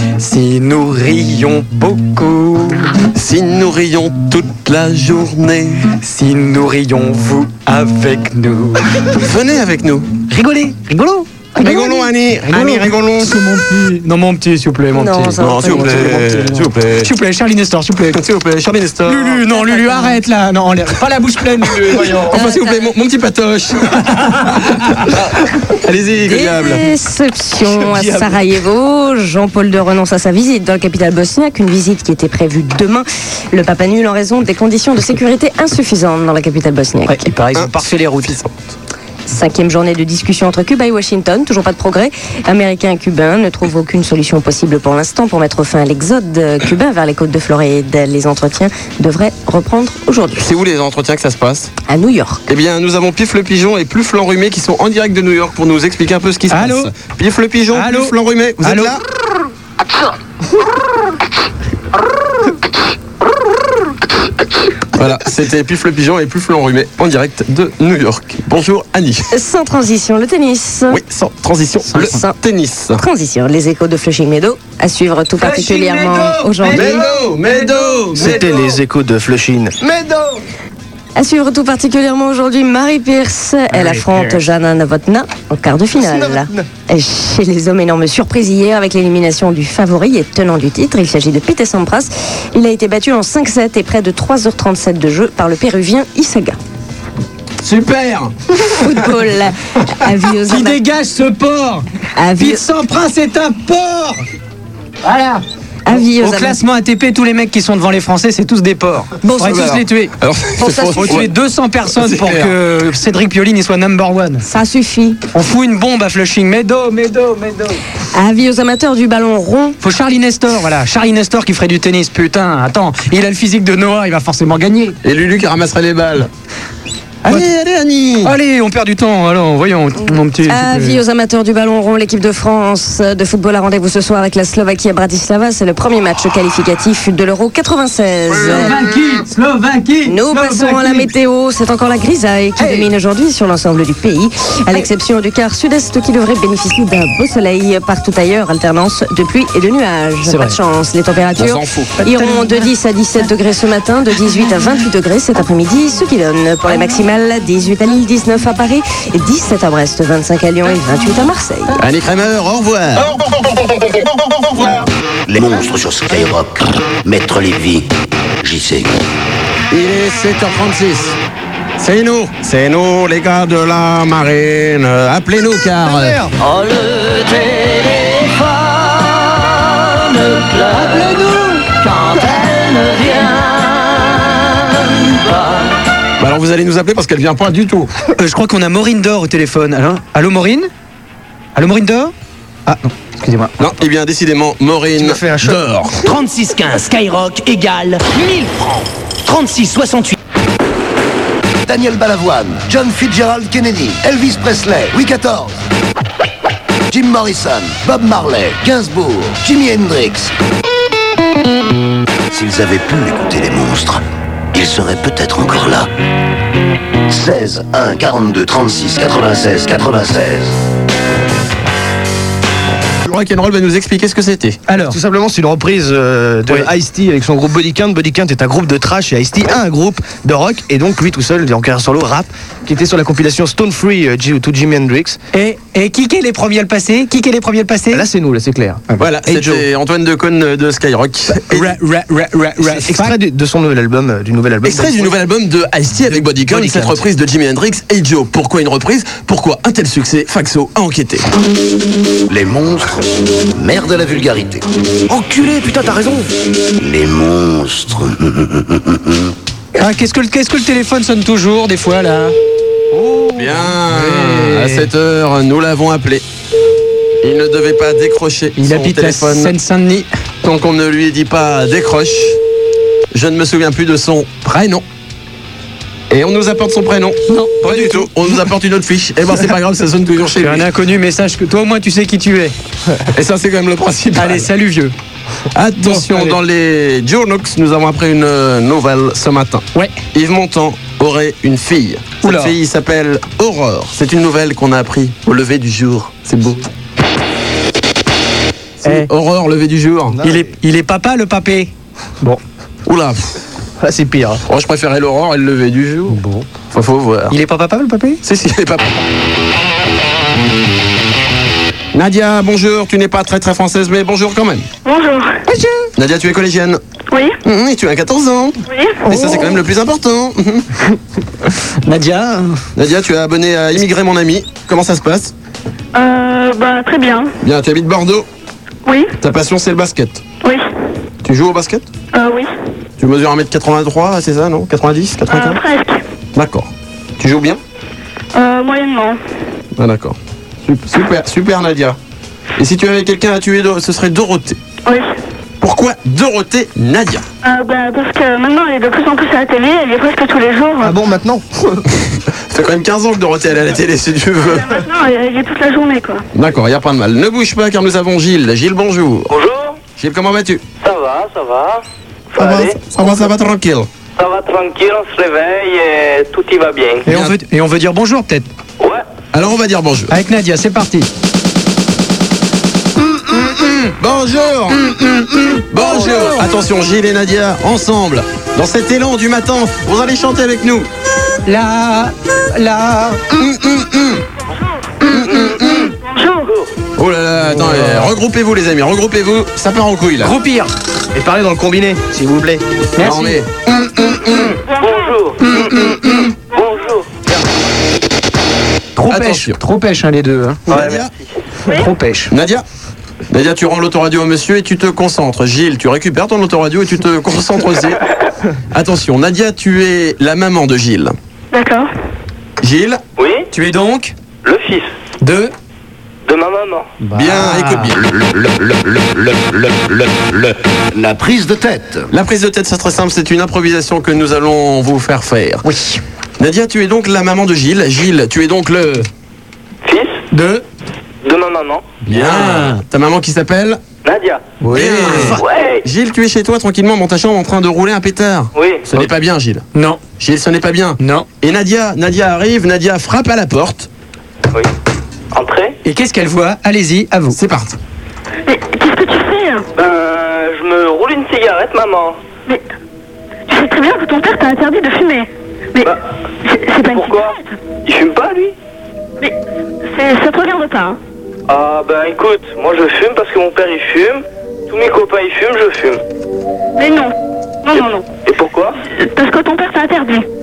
si nous rions beaucoup, si nous rions toute la journée, si nous rions vous avec nous. venez avec nous. Rigolez, rigolo. Rigolons, Annie. Annie, rigolons. Ah C'est mon petit. Non, mon petit, s'il vous plaît, mon Non, petit. ça va Non, pas, s'il vous mon plaît, petit, mon petit. s'il vous plaît. S'il vous plaît, Charlie Nestor, s'il vous plaît. S'il vous plaît, Charlie Nestor. Lulu, non, Lulu, arrête là. Non, en l'air. pas la bouche pleine, Lulu, voyons. Enfin, s'il vous plaît, mon, mon petit patoche. Allez-y, Goyable. Déception à Sarajevo. Jean-Paul II renonce à sa visite dans la capitale bosniaque, une visite qui était prévue demain. Le pape annule en raison des conditions de sécurité insuffisantes dans la capitale bosniaque. il paraît qu'ils ont parfait les routes. Cinquième journée de discussion entre Cuba et Washington, toujours pas de progrès. Américains et Cubains ne trouvent aucune solution possible pour l'instant pour mettre fin à l'exode euh, cubain vers les côtes de Floride. Les entretiens devraient reprendre aujourd'hui. C'est où les entretiens que ça se passe À New York. Eh bien, nous avons Pif le Pigeon et Pluf l'Enrhumé qui sont en direct de New York pour nous expliquer un peu ce qui se Allô passe. Pif le Pigeon, Allô Pluf l'Enrhumé, vous Allô êtes là Voilà, c'était Pif le Pigeon et Pluf l'Enrhumé en direct de New York. Bonjour Annie. Sans transition, le tennis. Oui, sans transition, le Sans- tennis. Transition, les échos de Flushing Meadow à suivre tout particulièrement aujourd'hui. Médo, Médo, C'était les échos de Flushing. À suivre tout particulièrement aujourd'hui, Marie Pierce. Elle Marie affronte Pierce. Jana Novotna en quart de finale. Et Chez les hommes, énorme surprise hier avec l'élimination du favori et tenant du titre. Il s'agit de Pete Sampras. Il a été battu en 5-7 et près de 3h37 de jeu par le Péruvien Isaga. Ah Super Football. Avis aux Qui amateurs. dégage ce porc Avis- Pete Sampras est un porc Voilà Avis aux Au amateurs. classement ATP, tous les mecs qui sont devant les Français, c'est tous des porcs. Bon, On va ça, tous alors. les tuer. Alors, Bon, ça, Faut suffit. tuer 200 personnes C'est pour clair. que Cédric Piolini soit number one. Ça suffit. On fout une bombe à Flushing. Meadow, Meadow, Meadow. Avis aux amateurs du ballon rond. Faut Charlie Nestor, voilà. Charlie Nestor qui ferait du tennis, putain. Attends, il a le physique de Noah, il va forcément gagner. Et Lulu qui ramasserait les balles. Allez, allez Annie Allez, on perd du temps. Alors, voyons, mon petit. Avis aux amateurs du ballon rond, l'équipe de France de football a rendez-vous ce soir avec la Slovaquie à Bratislava. C'est le premier match qualificatif de l'Euro 96. Slovaquie, Slovaquie. Nous Slovaquie. passons à la météo. C'est encore la grisaille qui domine aujourd'hui sur l'ensemble du pays, à l'exception du quart sud-est qui devrait bénéficier d'un beau soleil. Partout ailleurs, alternance de pluie et de nuages. C'est Pas vrai. de chance. Les températures On s'en fout. iront de 10 à 17 degrés ce matin, de 18 à 28 degrés cet après-midi, ce qui donne pour les maximales 18 à Lille, 19 à Paris, 17 à Brest, 25 à Lyon et 28 à Marseille. Annie Kramer, au revoir. Les monstres sur Skyrock. Maître Lévy. JC. Il est 7h36. C'est nous, c'est nous les gars de la marine. Appelez-nous car... euh, Bah alors vous allez nous appeler parce qu'elle vient pas du tout. Euh, je crois qu'on a Maureen Dor au téléphone. Allô, Allô Maureen Allô Maureen Dor Ah non, excusez-moi. Non, eh bien décidément, Maureen me fais un choc. dort. 3615 Skyrock égale 1000 francs. 3668. Daniel Balavoine. John Fitzgerald Kennedy. Elvis Presley. Louis XIV. Jim Morrison. Bob Marley. Gainsbourg. Jimi Hendrix. S'ils avaient pu écouter les monstres, ils seraient peut-être encore là. 16 1 42 36 96 96 Rock'n'Roll va nous expliquer ce que c'était. Alors, Tout simplement, c'est une reprise euh, de Oui. Ice-T avec son groupe Body Count. Body Count est un groupe de trash et Ice-T a un groupe de rock. Et donc, lui tout seul, en carrière solo, rap, qui était sur la compilation Stone Free euh, G- to Jimi Hendrix. et, et qui est les premiers à le passer Qui est les premiers à le passer Là, c'est nous, là, c'est clair. Voilà, Et c'était Antoine Decaune de Skyrock. Et- Ra- ra- ra- ra- ra- C'est Extrait du- de, son nouvel album, euh, du nouvel album. Extrait du nouvel album de Ice-T avec Body Count, Body cette Count. reprise de Jimi Hendrix et Joe. Pourquoi une reprise Pourquoi un tel succès Faxo a enquêté. Les monstres, mère de la vulgarité. Enculé, putain, t'as raison. Les monstres. Ah, qu'est-ce, que, le- qu'est-ce que le téléphone sonne toujours des fois là Bien Ouais. À 7 heure, nous l'avons appelé. Il ne devait pas décrocher Il son habite téléphone. la Seine-Saint-Denis. Tant qu'on ne lui dit pas décroche, je ne me souviens plus de son prénom. Et on nous apporte son prénom Non. Pas du tout. On nous apporte une autre fiche. Et ben c'est pas grave, ça sonne toujours chez Tu es un lui. inconnu, mais sache que toi au moins tu sais qui tu es. Et ça c'est quand même le principal. Allez, salut vieux. Attention, Bon, allez. dans les journaux, nous avons appris une euh, nouvelle ce matin. Ouais. Yves Montand aurait une fille. Cette Oula. fille s'appelle Aurore. C'est une nouvelle qu'on a appris au lever du jour. C'est beau. Si, Eh. Aurore, lever du jour. Ah Il est, il est papa le papé Oula, Là, Ah, c'est pire. oh, je préférais l'aurore et le lever du jour. Bon. Enfin, faut voir. Il est pas papa le papé Si, si, elle est pas. Nadia, bonjour. Tu n'es pas très très française, mais bonjour quand même. Bonjour. Bonjour. Nadia, tu es collégienne Oui. Mhm, Et tu as 14 ans Oui. Et ça, c'est quand même le plus important. Nadia Nadia, tu es abonnée à Immigrer mon ami. Comment ça se passe Euh, bah, très bien. Bien, tu habites Bordeaux Oui. Ta passion, c'est le basket Oui. Tu joues au basket Euh, oui. Tu mesures 1m83, c'est ça, non 90 Euh, 95 presque. D'accord. Tu joues bien Euh, moyennement. Ah, d'accord. Sup- Super, super, Nadia. Et si tu avais quelqu'un à tuer, Do- ce serait Dorothée. Oui. Pourquoi Dorothée Nadia Euh, bah, parce que maintenant, elle est de plus en plus à la télé, elle y est presque tous les jours. Ah bon, maintenant Ça fait quand même 15 ans que Dorothée elle est à la télé, si tu veux. Maintenant, elle y est toute la journée, quoi. D'accord, il n'y a pas de mal. Ne bouge pas car nous avons Gilles. Gilles, bonjour. Bonjour. Gilles, comment vas-tu Ça va, ça va. ça va, ça va, ça va tranquille. Ça va tranquille, on se réveille et tout y va bien. Et on, veut, et on veut dire bonjour peut-être Alors on va dire bonjour. Avec Nadia, c'est parti. Bonjour Mm, Bonjour Attention, Gilles et Nadia, ensemble, dans cet élan du matin, vous allez chanter avec nous. La, la. Bonjour. Oh là là, attends, eh, regroupez-vous les amis, regroupez-vous, ça part en couille là. Groupir Et parlez dans le combiné, s'il vous plaît. Merci. Non, mais- Bonjour. Trop pêche, trop pêche hein, les deux. hein. Nadia Trop pêche. Nadia Nadia, tu rends l'autoradio à monsieur et tu te concentres. Gilles, tu récupères ton autoradio et tu te concentres aussi. Attention, Nadia, tu es la maman de Gilles. D'accord. Gilles Oui Tu es donc Le fils de de ma maman. Bah. Bien, écoute bien. La prise de tête. La prise de tête, c'est très simple, c'est une improvisation que nous allons vous faire faire. Oui. Nadia, tu es donc la maman de Gilles. Gilles, tu es donc le. Fils De de ma maman. Bien. Ta maman qui s'appelle Nadia. Oui. Ouais. Gilles, tu es chez toi tranquillement dans ta chambre en train de rouler un pétard. Oui. Ce n'est pas bien, Gilles. Oh. Non. Gilles, ce n'est pas bien. Non. Et Nadia, Nadia arrive, Nadia frappe à la porte. Oui. Entrez. Et qu'est-ce qu'elle voit Allez-y, à vous. C'est parti. Mais qu'est-ce que tu fais hein Ben, je me roule une cigarette, maman. Mais tu sais très bien que ton père t'a interdit de fumer. Mais c'est c'est pas une Bah, Pourquoi Il fume pas, lui Mais c'est- ça te regarde pas. hein. Ah, ben écoute, moi je fume parce que mon père il fume. Tous mes copains ils fument, je fume. Mais non. Non, non, non. Et pourquoi Parce que ton père t'a interdit.